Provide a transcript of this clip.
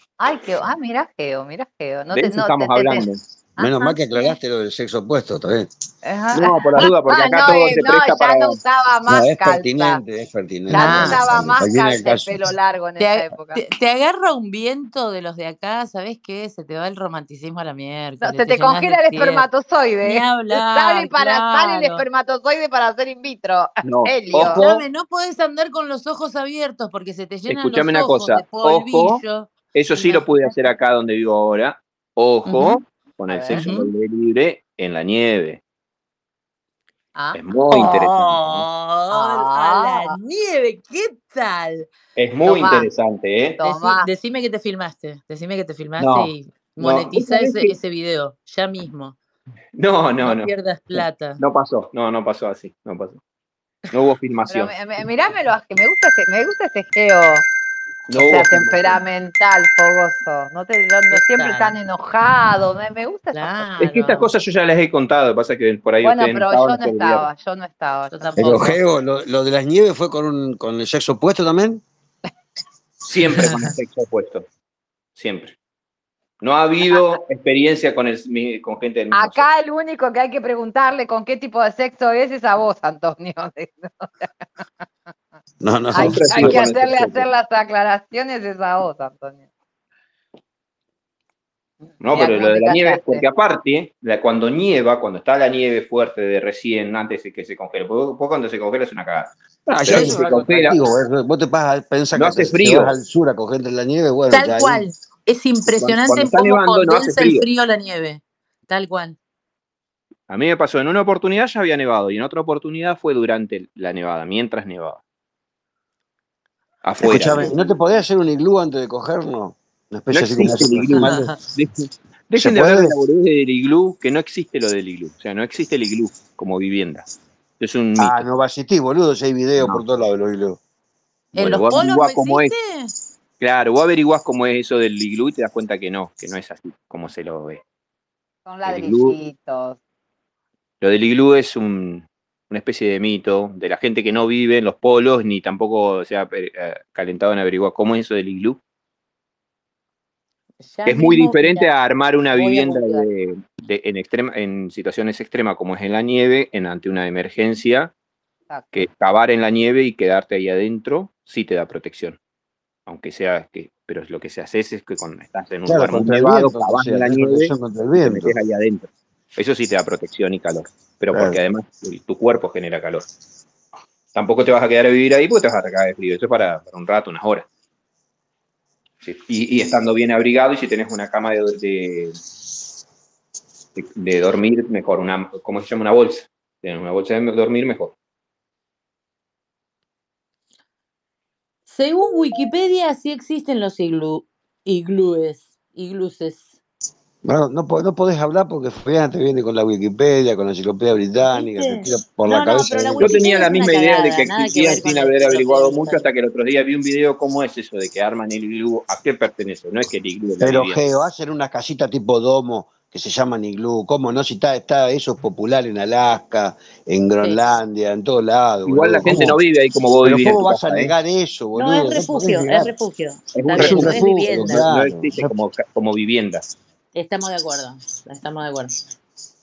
Ay, qué, ah, mira Geo, mira Geo. No de te, eso no, estamos te- te- te- hablando. Menos Ajá. mal que aclaraste lo del sexo opuesto, está bien. Ajá. No, por la duda, porque Ah, acá no, todo eh, se no, presta ya para. no usaba más no, es calza. pertinente, es pertinente. Ya no Ah, usaba más Aquí viene el calza el caso. pelo largo en Te, esa ag- época. te- te agarra un viento de los de acá, ¿sabés qué? Se te va el romanticismo a la mierda. No, se te congela el espermatozoide. Ni ¿eh? hablar, sale, para, sale el claro. espermatozoide para hacer in vitro. No, Helio. ojo, Escuchame, no podés andar con los ojos abiertos porque se te llenan Escuchame los una ojos cosa, de polvillo. eso sí lo pude hacer acá donde vivo ahora. Ojo con A el ver. sexo Ujú. al aire libre en la nieve. Ah, Es muy interesante. ¿eh? Oh, A Ah. la nieve, ¿qué tal? Es muy Tomá. interesante, ¿eh? Deci- Tomá. decime que te filmaste, decime que te filmaste No, y no. monetiza Vos sabés ese, que- ese video, ya mismo. No, No, no, no. pierdas plata. No pasó, no, no pasó así. No pasó. No hubo pero filmación. me- me- mirámelo, que me gusta este, me gusta este Geo. No o hubo sea, filmación. temperamental, fogoso. No te, no- no- ¿Qué siempre tal? están enojados. Me, me gusta esa cosa. Claro. Es que estas cosas yo ya les he contado, pasa que por ahí Ah, Bueno, ustedes pero yo estaban, no se olvidaron. estaba, yo no estaba. Yo yo no Pero tampoco. Geo, lo, lo de las nieves fue con, un, con el sexo opuesto también. Siempre con el sexo opuesto. Siempre. No ha habido experiencia con, el, mi- con gente del mismo Acá el único que hay que preguntarle con qué tipo de sexo es es a vos, Antonio. No, no. Hay, siempre ha hay sido que con el hacerle sexo. hacer las aclaraciones es a vos, Antonio. sexo. No, Mirá pero cómo lo de te la nieve, callaste. porque aparte, la- cuando nieva, cuando está la nieve fuerte de recién, antes de que se congele, porque vos cuando se congela es una cagada. Ah, Pero yo si eso se es algo congela- atractivo, eh. Vos te vas a pensar No que hace te- te frío. vas al sur a coger entre la nieve, bueno, ya Tal ahí- cual. Es impresionante cuando está cómo nevando, no hace condensa el frío. frío la nieve. Tal cual. A mí me pasó, en una oportunidad ya había nevado y en otra oportunidad fue durante la nevada, mientras nevaba. Afuera. Escuchame, ¿no te podés hacer un iglú antes de cogerlo? Una especie No así como existe el hace- iglú. animales. Dejen dejen ¿Se de hablar puede? de la boludez del iglú, que no existe lo del iglú. O sea, no existe el iglú como vivienda. Es un mito. Ah, no va a existir, boludo, si hay videos No. por todos lados de los iglú. ¿En Bueno, los vos polos averiguá no cómo es. existe? Claro, vos averiguás cómo es eso del iglú y te das cuenta que no, que no es así como se lo ve. Son El glue. ladrillitos. Lo del iglú es un- una especie de mito de la gente que no vive en los polos ni tampoco se ha eh, calentado en averiguar cómo es eso del iglú. Ya Es muy mismo, diferente mirá. a armar una voy a vivienda googlear. de- de- en, extrema, en situaciones extremas como es en la nieve, en ante una emergencia, Exacto. que cavar en la nieve y quedarte ahí adentro sí te da protección. Aunque sea que, pero lo que se hace es que cuando estás en un Claro, lugar muy contra el nevado, viento, cavas sí, en la hay nieve protección contra el y te viento. metes ahí adentro. Eso sí te da protección y calor. Pero Claro. porque además tu- tu cuerpo genera calor. Tampoco te vas a quedar a vivir ahí porque te vas a caer de frío. Eso es para, para un rato, unas horas. Sí, Y, y estando bien abrigado y si tenés una cama de, de, de- de dormir, mejor. Una, ¿Cómo se llama? Una bolsa. Tenés una bolsa de dormir, mejor. Según Wikipedia, sí existen los iglú, iglúes. Igluses. No, no, po- no podés hablar porque Fabiana te viene con la Wikipedia, con la enciclopedia británica, ¿Viste? te tira por No, la no, cabeza. pero la Yo Wikipedia tenía es la una misma idea de cagada, que nada que existía ver con sin la haber enciclopedia averiguado británica. mucho hasta que el otro día vi un video cómo es eso de que arman el iglú, a qué pertenece, no es que el iglú es la Pero vivienda. Geo, hacen unas casitas tipo domo que se llaman iglú. ¿Cómo no? Si está, está eso es popular en Alaska, en Groenlandia, en todos lados. Igual la boludo. gente ¿Cómo- no vive ahí como vos Pero vivís en ¿cómo tu vas a casa, ¿eh? negar eso, No, boludo? No es podés refugio, negar. es refugio. Es Está un bien, no es refugio, vivienda. claro. No existe como, ca- como vivienda. Estamos de acuerdo, estamos de acuerdo.